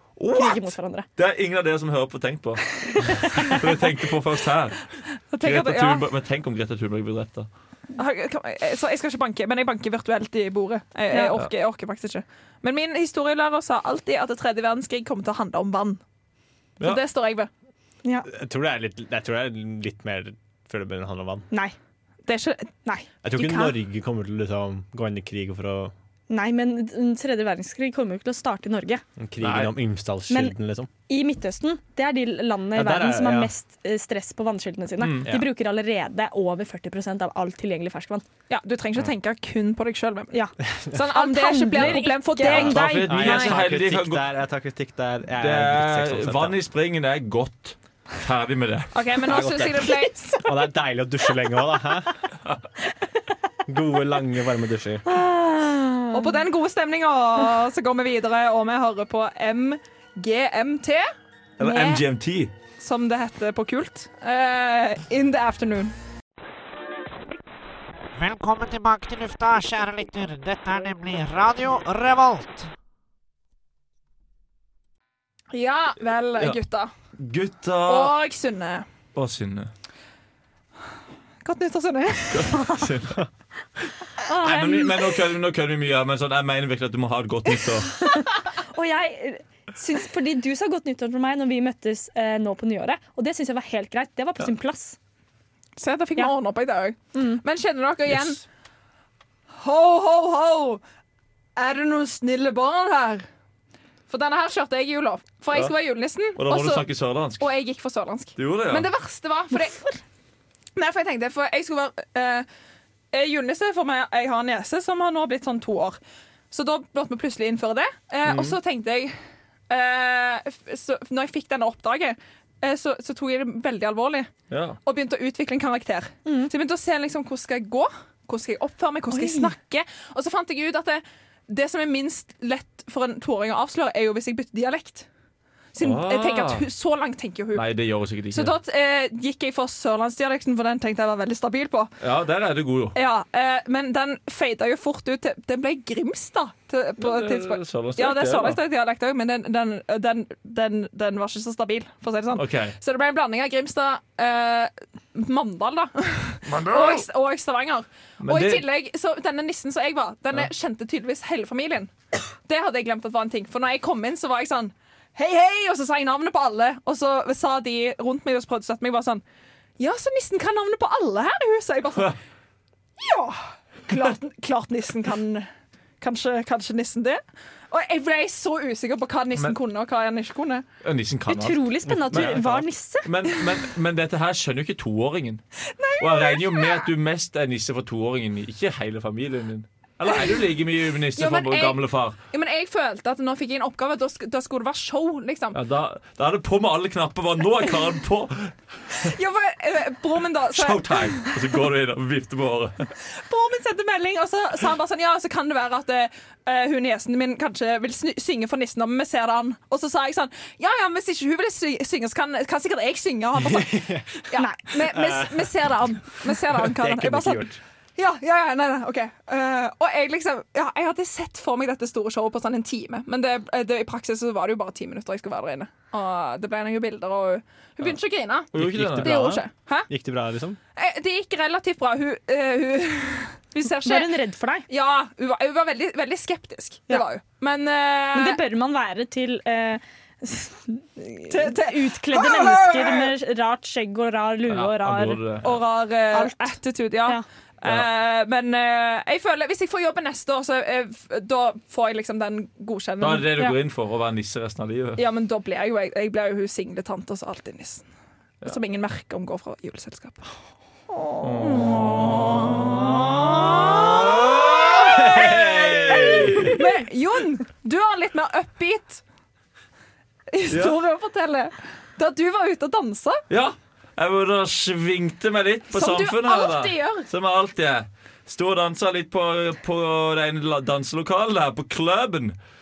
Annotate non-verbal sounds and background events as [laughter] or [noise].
What? kriger mot hverandre. Det er ingen av dere som hører på, tenkt på. [laughs] For jeg tenkte på først her. Så tenker Greta jeg at- ja. Thunberg, men tenk om Greta Thunberg blir drept, da. eh, Så jeg skal ikke banke, men jeg banker virtuelt i bordet. Jeg, jeg, Ja. orker, jeg orker faktisk ikke. Men min historielærer sa alltid at det tredje verdenskrig kommer til å handle om vann. Så Ja. det står jeg ved. Jeg tror det er litt, jeg tror det er litt mer før det begynner å handle om vann. Nei. Det er ikke, Nei. Jeg tror Du ikke kan- Norge kommer til å liksom, gå inn i krig for å Nei, men den tredje verdenskrig kommer jo ikke til å starte i Norge. Krigen Nei. om Imsdalskilden, liksom. I Midtøsten det er de landene i Ja, der verden er- som har ja. mest eh, stress på vannkildene sine. Mm. De bruker allerede over 40 av alt tilgjengelig ferskvann. ja, du trenger ikke tenke kun på deg sjøl. Ja. Sånn, om det ikke blir et problem for deg, Handler ikke deg. om deg. Nei, jeg er så tar heldig. kritikk der. Jeg tar kritikk der. Jeg Det er er, litt sexy sånn vann sett, i springen er godt. Ferdig med det. OK, men nå syns jeg det ble ja. Og det er deilig å dusje lenge òg, da. Hæ? [laughs] Gode, lange, varme dusjer. Og på den gode stemninga så går vi videre, og vi hører på MGMT, Eller Nei. MGMT. som det heter på kult. eh, in the afternoon. Velkommen tilbake til lufta, kjære lytter. Dette er nemlig Radio Revolt. Ja vel, Ja. gutta. Gutta Og Sunne. og Synne. Godt nyttår, Sunne. Nei, men, men nå kødder vi- nå kødder vi mye, men sånn, jeg mener virkelig at du må ha et godt nyttår. Og jeg eh, syns, fordi du sa godt nyttår for meg når vi møttes eh, nå på nyåret, og det syns jeg var helt greit. Det var på sin plass. Se, da fikk vi Ja. ordna opp i det òg. Men kjenner dere igjen Yes. Ho, ho, ho! Er det noen snille barn her? For denne her kjørte jeg i jula. For jeg Ja. skulle være julenissen, Og da må og du så- snakke sørlandsk. og jeg gikk for sørlandsk. Du gjorde det, ja. Men det verste var fordi, Nei, for jeg eh, tenkte For jeg skulle være uh, Julnisse for meg Jeg har en niese som har nå blitt sånn to år Så da måtte vi plutselig innføre det. Eh, Mm. Og så tenkte jeg eh, f- så, Når jeg fikk denne oppdraget, eh, så, så tok jeg det veldig alvorlig Ja. og begynte å utvikle en karakter. Så jeg begynte å se liksom, hvor skal jeg gå, hvor skal jeg oppføre meg, hvor skal jeg snakke. Og så fant jeg ut at det, det som er minst lett for en toåring å avsløre, er jo hvis jeg bytter dialekt. Siden jeg tenker at hun, Så langt tenker jo hun. Ah. [laughs] Nei, det gjør hun sikkert Så ikke. da eh, gikk jeg for sørlandsdialekten, for den tenkte jeg var veldig stabil på. Ja, der er du god, jo. Ja, eh, Men den fada jo fort ut. til- Den ble Grimstad til, på Det et er tidspunkt. sørlandsdialekt, Ja, det er da. sørlandsdialekt òg, men den, den, den, den, den var ikke så stabil, for å si det sånn. OK. Så det ble en blanding av Grimstad, eh, Mandal da, og, og Stavanger. Men og i det- tillegg, så denne nissen som jeg var, den kjente tydeligvis hele familien. Det hadde jeg glemt at var en ting. For når jeg kom inn, så var jeg sånn Hei, hei! Og så sa jeg navnet på alle. Og så sa de rundt meg og som prøvde å støtte meg, bare sånn Ja, så nissen kan navnet på alle her i huset. Jeg bare [laughs] sånn Ja! Klart, klart nissen kan Kanskje, kanskje nissen det? Og jeg ble så usikker på hva nissen Men- kunne, og hva han ikke kunne. Ja, Nissen kan alt. Utrolig spennende at Men- du var nisse. Men, men, men dette her skjønner jo ikke toåringen. Og jeg regner jo med at du mest er nisse for toåringen, ikke hele familien din. Eller er du like mye nisse Jo, for men vår jeg- gamle far? Ja, men jeg følte at når jeg fikk inn oppgave, da, sk da skulle det være show, liksom. Ja, da, da er det på med alle knapper. Bare nå er karen på! Ja, for, eh, broren min da, så, Showtime! Og så går du inn og vifter på håret. broren min sendte melding, og så sa han bare sånn, ja, så kan det være at eh, hun niesen min kanskje vil sny- synge for nissen, men vi ser det an. Og så sa jeg sånn, ja, ja, men hvis ikke hun vil sy synge, så kan, kan sikkert jeg synge. Og han bare sånn, ja, nei, vi, vi, vi ser det an. Vi ser det an, Karen. Jeg bare sånn, Ja, ja, ja, nei, nei, ok. Eh, og jeg liksom, ja, jeg hadde sett for meg dette store showet på sånn en time, men det, det, i praksis så var det jo bare ti minutter jeg skulle være der inne. Og det ble noen bilder, og hun, hun begynte ikke å grine. Hun gjorde Gikk ikke det, det nei. Det gjorde hun ikke. Hæ? Gikk det bra, liksom? Eh, Det gikk relativt bra. Hun, eh, hun, [laughs] hun ser Var ikke hun redd for deg? Ja, hun var, hun var veldig, veldig skeptisk. Det Ja. var hun. Men, Men eh, det bør man være til eh, til, til utkledde mennesker med rart skjegg og rar lue og Ja, han rar burde det. og rar eh, Alt. attitude, ja. Ja. Eh, men eh, jeg føler hvis jeg får jobbe neste år, så eh, f- da får jeg liksom den Da er godkjenningen. det det du Ja. går inn for, å være nisse resten av livet. Ja, men da blir jeg jo jeg, jeg blir jo hun single tante og så alltid nissen. Som ingen merker om går fra juleselskap. Men Jon, du har en litt mer upbeat historie å fortelle. Da du var ute og dansa, Ja, jeg burde ha svingte meg litt på som du samfunnet. her, da. alltid gjør. Som jeg alltid er. Sto og dansa litt på, på det ene la- danselokalet der, på klubben.